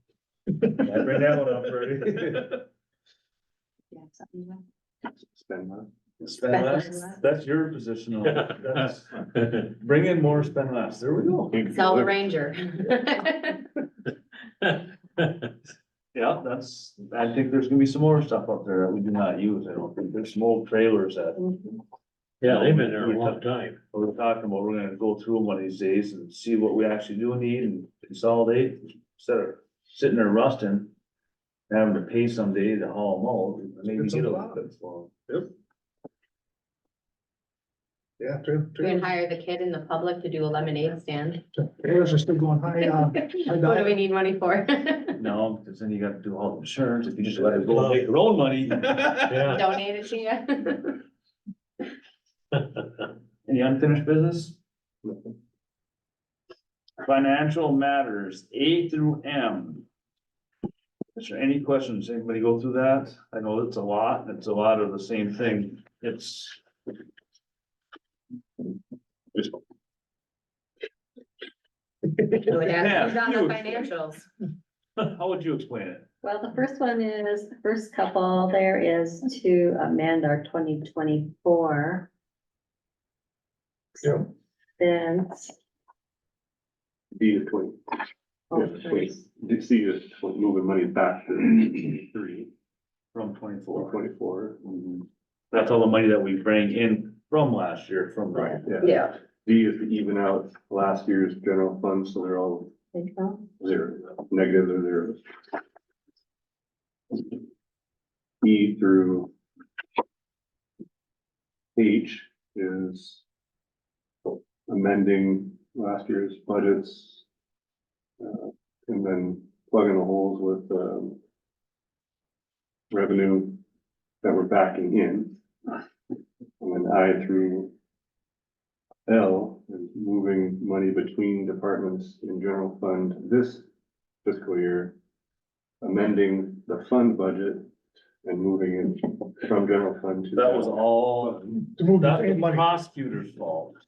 Bring that one up, Freddie. Yeah, something like Spend money. Spend Spend less, less. that's your position on it. That's- Bring in more, spend less. There we go. that. Sell the ranger. Mm-hmm. Yeah, that's, I think there's gonna be some more stuff up there that we do not use. I don't think there's some old trailers that Yeah, they've been there a long time. we're talking about. We're gonna go through them one of these days and see what we actually do need and consolidate instead of sitting there rusting. Having to pay someday to haul them out, maybe It's a get a lot. lot of them. Yeah, true, We can true. hire the kid in the public to do a lemonade stand. Trailers are still going high, uh, What do we need money for? No, because then you gotta do all the insurance. If you just let it go, and make your own money. Yeah, Donate it to you? Any unfinished business? Financial matters, A through M. Is there any questions? Anybody go through that? I know it's a lot, and it's a lot of the same thing. It's. Really Yeah, ask Who's on the huge. financials? How would you explain it? Well, the first one is, the first couple there is to amend our twenty twenty-four Yeah. bids. D to twenty, Oh, Yeah, please. C is moving money back to three, From or twenty-four, twenty-four. that's all the money that we bring in from last year, from. Right, yeah. Yeah. D is to even out last year's general fund, so they're all there you go. zero, negative or zeros. E through H is amending last year's budgets. uh, And then plugging the holes with, um, revenue that we're backing in. And then I through L is moving money between departments in general fund this fiscal year. Amending the fund budget and moving it from general fund to. That was all, To move that the was money, prosecutor's fault.